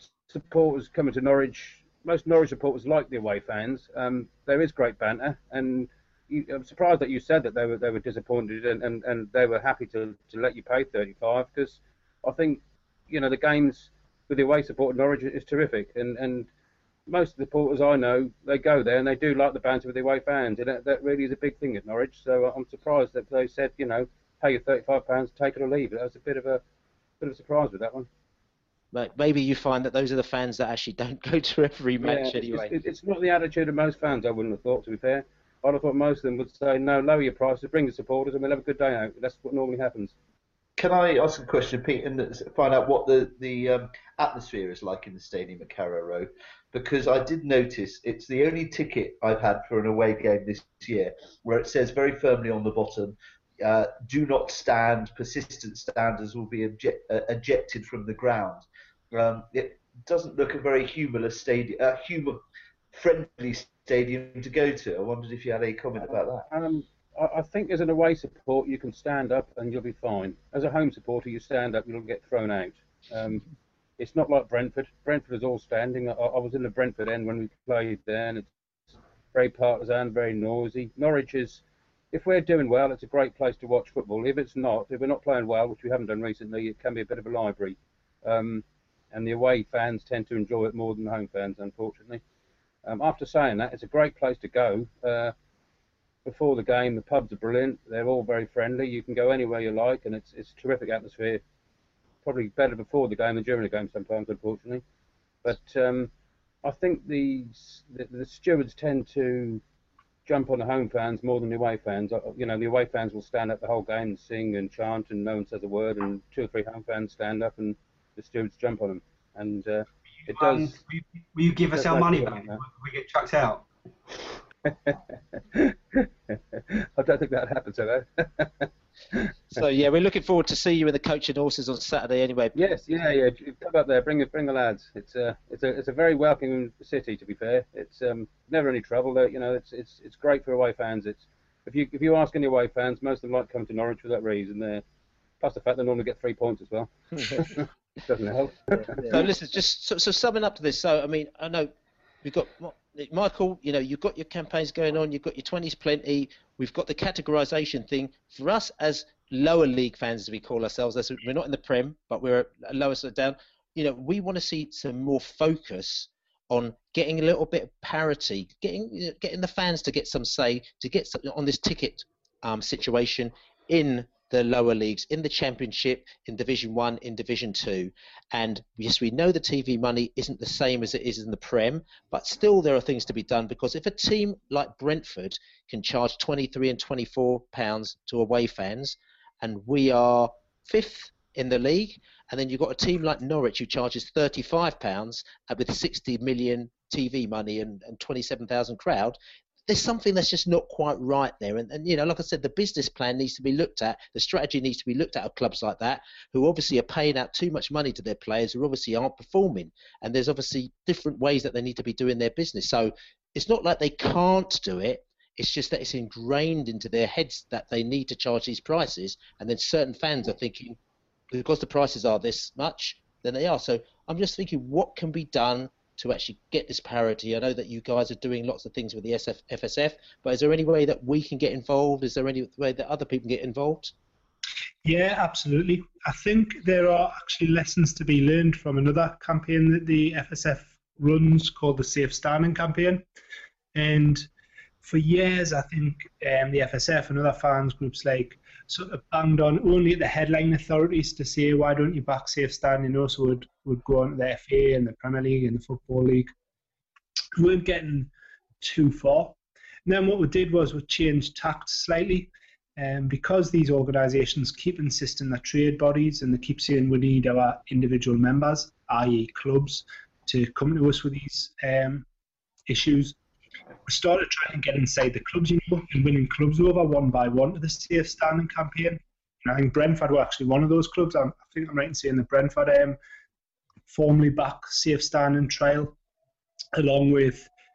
supporters coming to Norwich most Norwich supporters like the away fans. Um, there is great banter, and you, I'm surprised that you said that they were they were disappointed and, and, and they were happy to, to let you pay 35 because I think you know the games with the away support of Norwich is terrific, and and most of the porters I know they go there and they do like the banter with the away fans, and that, that really is a big thing at Norwich. So I'm surprised that they said you know pay you 35 pounds, take it or leave it. That was a bit of a bit of a surprise with that one. But maybe you find that those are the fans that actually don't go to every match yeah, anyway. It's, it's, not the attitude of most fans. I wouldn't have thought. To be fair, I'd have thought most of them would say, "No, lower your prices, bring the supporters, and we'll have a good day out." That's what normally happens. Can I ask a question, Pete, and find out what the the um, atmosphere is like in the stadium at Carrow Road? Because I did notice it's the only ticket I've had for an away game this year where it says very firmly on the bottom, uh, "Do not stand. Persistent standers will be eject, uh, ejected from the ground." Um, it doesn't look a very humorless stadium, uh, humor friendly stadium to go to. I wondered if you had any comment about that. Um, I, I think as an away support, you can stand up and you'll be fine. As a home supporter, you stand up, you'll get thrown out. Um, it's not like Brentford. Brentford is all standing. I, I was in the Brentford end when we played there, and it's very partisan, very noisy. Norwich is, if we're doing well, it's a great place to watch football. If it's not, if we're not playing well, which we haven't done recently, it can be a bit of a library. Um, and the away fans tend to enjoy it more than the home fans, unfortunately. Um, after saying that, it's a great place to go. Uh, before the game, the pubs are brilliant. They're all very friendly. You can go anywhere you like, and it's it's a terrific atmosphere. Probably better before the game than during the game sometimes, unfortunately. But um, I think the, the, the stewards tend to jump on the home fans more than the away fans. Uh, you know, the away fans will stand up the whole game and sing and chant, and no one says a word, and two or three home fans stand up and the stewards jump on them. And uh, it does. Um, will, you, will you give us our money back? We get chucked out? I don't think that happens, so so yeah, we're looking forward to see you in the Coach and Horses on Saturday. Anyway. Yes, yeah, yeah. Come up there, bring bring the lads. It's a it's a it's a very welcoming city. To be fair, it's um, never any trouble. There, you know, it's it's it's great for away fans. It's if you if you ask any away fans, most of them like to come to Norwich for that reason. There, plus the fact they normally get three points as well. Doesn't help. so listen, just so, so summing up to this. So I mean, I know we've got Michael, you know, you've got your campaigns going on, you've got your 20s plenty, we've got the categorisation thing. For us as lower league fans, as we call ourselves, as we're not in the Prem, but we're a lower side down, you know, we want to see some more focus on getting a little bit of parity, getting getting the fans to get some say, to get on this ticket um, situation in the lower leagues in the championship in division 1 in division 2 and yes we know the tv money isn't the same as it is in the prem but still there are things to be done because if a team like brentford can charge 23 and 24 pounds to away fans and we are fifth in the league and then you've got a team like norwich who charges 35 pounds uh, with 60 million TV money and, and 27,000 crowd, there's something that's just not quite right there. And, and, you know, like I said, the business plan needs to be looked at. The strategy needs to be looked at of clubs like that, who obviously are paying out too much money to their players, who obviously aren't performing. And there's obviously different ways that they need to be doing their business. So it's not like they can't do it. It's just that it's ingrained into their heads that they need to charge these prices. And then certain fans are thinking, because the prices are this much, then they are. So I'm just thinking, what can be done to actually get this parity? I know that you guys are doing lots of things with the SF, FSF, but is there any way that we can get involved? Is there any way that other people get involved? Yeah, absolutely. I think there are actually lessons to be learned from another campaign that the FSF runs called the Safe Standing campaign. And for years, I think um, the FSF and other fans groups like sort of banged on only the headline authorities to say, why don't you back safe standing? Also, would would go on to the FA and the Premier League and the Football League. We weren't getting too far. And then what we did was we changed tact slightly. Um, because these organisations keep insisting that trade bodies and they keep saying we need our individual members, i.e., clubs, to come to us with these um, issues, we started trying to get inside the clubs, you know, and winning clubs over one by one to the safe standing campaign. And I think Brentford were actually one of those clubs. I'm, i think I'm right in saying the Brentford um, formally back safe standing trial, along with